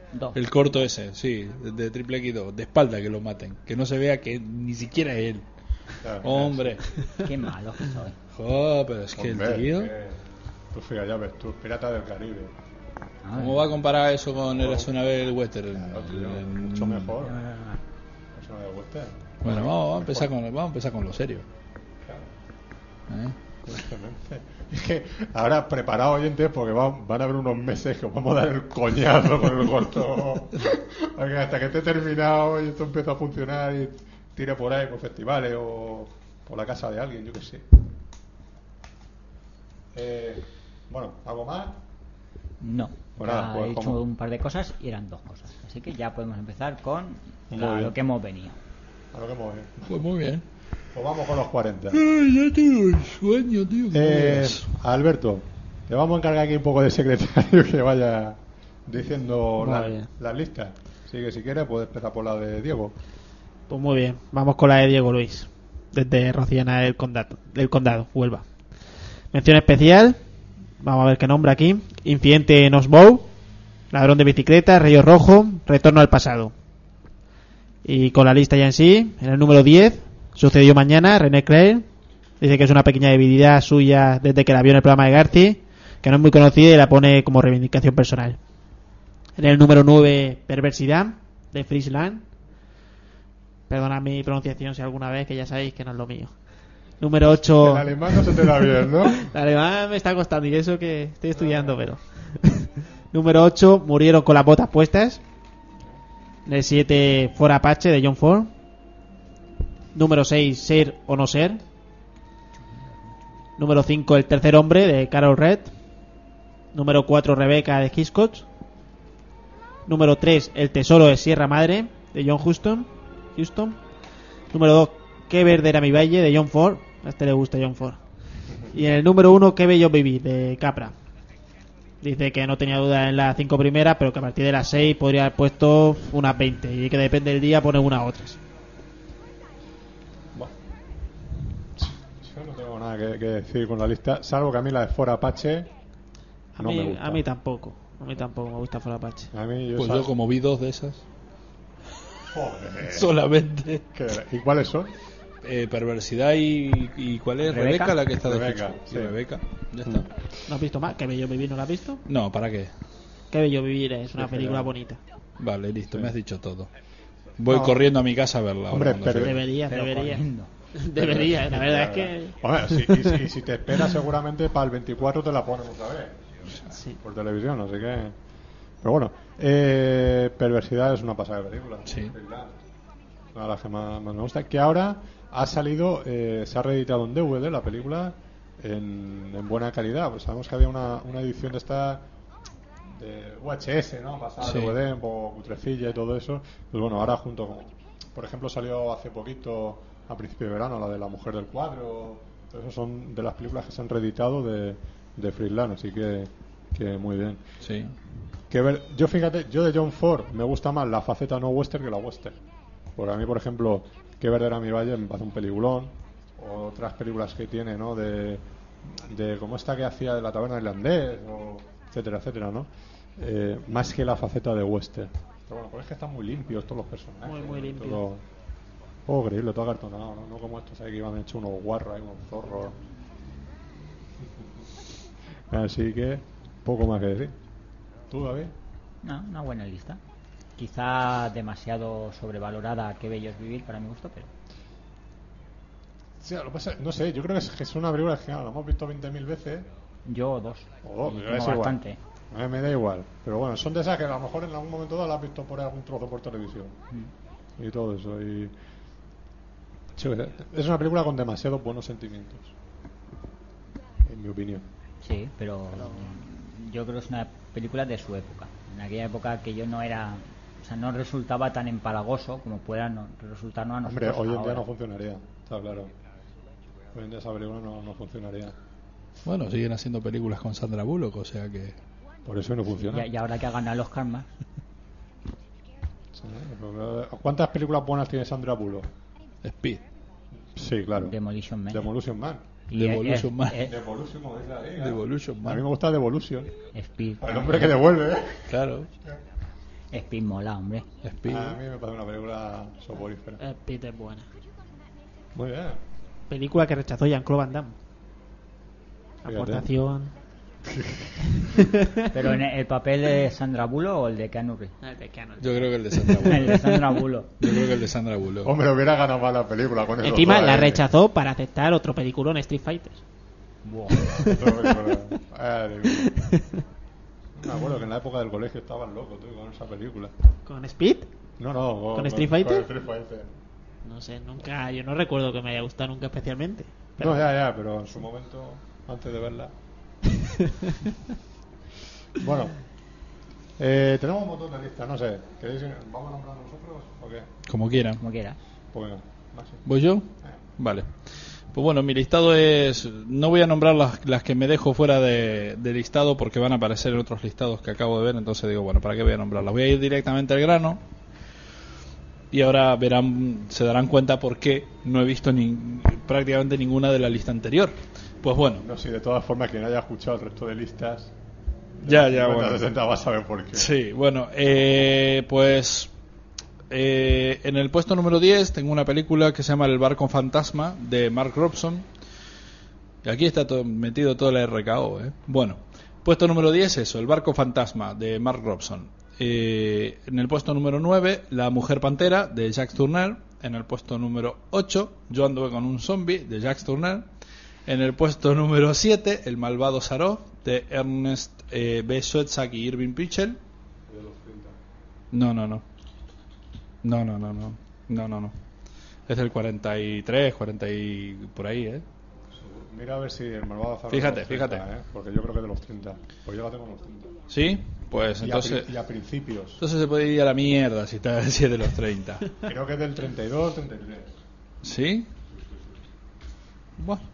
Dos. El corto ese, sí, de Triple X 2, de espalda que lo maten, que no se vea que ni siquiera es él. Claro. Hombre. Qué malo que soy. Jo, pero es que el Hombre, eh, tío, que- Tú fíjate, ya ves, tú, pirata del Caribe. ¿cómo va a comparar eso con el una vez el western? Tío, mucho mejor. Mucho mejor hueste. Bueno, vamos, vamos a empezar con vamos a empezar con lo serio. ¿eh? Justamente. Es que ahora preparados oyentes porque van, van a haber unos meses que os vamos a dar el coñazo con el corto. Porque hasta que esté terminado y esto empieza a funcionar y tire por ahí, por festivales o por la casa de alguien, yo qué sé. Eh, bueno, ¿algo más? No. Pues nada, Ya pues he hecho como- un par de cosas y eran dos cosas. Así que ya podemos empezar con Muy la- bien. lo que hemos venido. A lo que hemos ido. Pues muy bien. Pues vamos con los 40. Ay, ya tengo el sueño, tío. Eh, Alberto, te vamos a encargar aquí un poco de secretario que vaya diciendo la- Vale. las listas. Así que si quieres puedes empezar por la de Diego. Pues muy bien, vamos con la de Diego Luis, desde Rociana del Condado, del condado Huelva. Mención especial, vamos a ver qué nombra aquí, Incidente en Osbow, Ladrón de Bicicleta, Río Rojo, Retorno al Pasado. Y con la lista ya en sí, en el número 10, Sucedió Mañana, René Clair, dice que es una pequeña debilidad suya desde que la vio en el programa de Garci, que no es muy conocida y la pone como reivindicación personal. En el número 9, Perversidad, de Friesland. Perdona mi pronunciación si alguna vez, que ya sabéis que no es lo mío. Número 8. El alemán no se te da bien, ¿no? El alemán me está costando y eso que estoy estudiando, pero. Número 8, murieron con las botas puestas. En el 7, Fuera Apache de John Ford. Número 6, Ser o no ser. Número 5, El tercer hombre de Carol Red. Número 4, Rebeca de Hitchcock. Número 3, El tesoro de Sierra Madre de John Houston. Houston. Número 2, Qué verde era mi valle de John Ford. A este le gusta John Ford. Y en el número 1, Qué bello viví de Capra. Dice que no tenía duda en las 5 primeras, pero que a partir de las 6 podría haber puesto unas 20 y que depende del día pone unas u otras. Yo no tengo nada que, que decir con la lista, salvo que a mí la de Fora Apache A, no mí, me gusta. a mí tampoco. A mí tampoco me gusta Fuera Apache. A mí yo Pues sal- yo como vi dos de esas, Joder. solamente. ¿Qué era? ¿Y cuáles son? Eh, perversidad y, y cuál es Rebeca. Rebeca, la que está de Rebeca, Mm. Hitchcock. sí. Rebeca, ya está. ¿No has visto más? ¿Qué bello vivir no lo has visto? No, ¿para qué? Qué bello vivir es una Sí, película pero- bonita. Vale, listo, me has dicho todo. Voy No. corriendo a mi casa a verla. ahora Hombre, cuando pero- llegue. Debería, Pero debería. corriendo. Debería, la verdad es que. Hombre, sí, y, si- y si te esperas seguramente para el 24 te la ponen otra vez Sí. por televisión, así que... Pero bueno, eh, Perversidad es una pasada de película. Sí. Una de las que más, más me gusta. Que ahora ha salido, eh, se ha reeditado en DVD la película en, en buena calidad. Pues sabemos que había una, una edición de esta de UHS, ¿no? Pasada Sí. en DVD, un poco cutrecilla y todo eso. Pues bueno, ahora junto con. Por ejemplo, salió hace poquito, a principio de verano, la de La Mujer del Cuadro. Esas son de las películas que se han reeditado de, de Frisland, así que, que muy bien. Sí. Que ver, yo fíjate, yo de John Ford me gusta más la faceta no western que la western. Porque a mí, por ejemplo, Que Verde a mi Valle me parece un peliculón. O otras películas que tiene, ¿no? De, de como esta que hacía de la taberna irlandés, o etcétera, etcétera, ¿no? Eh, más que la faceta de western. Pero bueno, pues es que están muy limpios todos los personajes. Muy, muy limpios. Todo, todo creíble, todo acartonado, ¿no? No como estos ahí que iban hecho unos guarros, ahí, unos zorros. Así que, poco más que decir. ¿Tú, David? No, una buena lista. Quizá demasiado sobrevalorada que Bellos Vivir para mi gusto, pero Sí, lo que pasa- no sé, yo creo que es, que es una película que claro, la hemos visto 20.000 veces. yo dos. O dos, Y me como da Oh, igual. bastante. A mí me da igual. Pero bueno, son de esas que a lo mejor en algún momento dado la has visto por algún trozo por televisión. Mm. Y todo eso. Y... Sí, Es una película con demasiados buenos sentimientos. En mi opinión. Sí, pero yo creo que es una película de su época. En aquella época que yo no era, o sea, no resultaba tan empalagoso como pueda no- resultarnos a Hombre, nosotros. hoy en día ahora. no funcionaría. Está claro. Hoy en día esa película no, no funcionaría. Bueno, siguen haciendo películas con Sandra Bullock, o sea que. Por eso no funciona. Y, y ahora que ha ganado los karmas, Sí, pero, eh, ¿Cuántas películas buenas tiene Sandra Bullock? Speed. Sí, claro. Demolition Man. Demolition Man. Y es- Devolution Man. es- Devolution, como dice ahí, ¿eh? Devolution A Man. mí me gusta Devolution. Speed, El hombre que devuelve. ¿eh? Claro. Speed mola, hombre. Speed. Ah, A mí me parece una película soporífera. Eh, Pete es buena. Muy bien. Película que rechazó Jean-Claude Van Damme. Fíjate. Aportación. Pero en el papel de Sandra Bullock o el de Keanu Reeves? Yo creo que el de Sandra El de Bullock. Sandra Bullock. Yo creo que el de Sandra Bullock. Hombre, hubiera ganado más la película con eso. Eh, Encima otra la vez. rechazó para aceptar otro peliculón Street Fighter. Buah. Otra película. Madre mía. Me acuerdo que en la época del colegio estaban locos tú, con esa película. ¿Con Speed? No, no. ¿Con, Street Fighter? Con Street Fighter. No sé, nunca. Yo no recuerdo que me haya gustado nunca especialmente. Pero No, ya, ya, pero en su momento, antes de verla. bueno. Eh, tenemos un montón de listas, no sé. ¿Queréis, ir- ¿Vamos a nombrar nosotros o qué? Como quieran. Como quieras. Pues venga, Maxi. ¿Voy yo? Vale. Pues bueno, mi listado es. No voy a nombrar las, las que me dejo fuera de, de listado porque van a aparecer en otros listados que acabo de ver. Entonces digo, bueno, ¿para qué voy a nombrarlas? Voy a ir directamente al grano. Y ahora verán, se darán cuenta por qué no he visto ni, prácticamente ninguna de la lista anterior. Pues bueno, No sé, de todas formas, quien haya escuchado el resto de listas, ya, ya, 50, bueno. 60 va a saber por qué. Sí, bueno, eh, pues eh, en el puesto número 10 tengo una película que se llama El barco fantasma de Mark Robson. Y aquí está todo- metido todo el RKO. ¿eh? Bueno, puesto número 10 eso, El barco fantasma de Mark Robson. Eh, en el puesto número 9, La mujer pantera de Jacques Tourneur. En el puesto número 8, Yo anduve con un zombie de Jacques Tourneur. En el puesto número 7, El malvado Sarov de Ernest eh, B. Suetzak y Irving Pichel. No, no, no. No, no, no, no. No, no, no. Es del 43, 40 y por ahí, ¿eh? Mira a ver si el malvado Zarro Fíjate, es de los 30, fíjate. ¿eh? Porque yo creo que es de los 30. Pues yo la tengo en los 30. ¿Sí? Pues Y a entonces... pri- y a, principios. Entonces se puede ir a la mierda si está si es de los 30. Creo que es del 32, 33. ¿Sí? Bueno.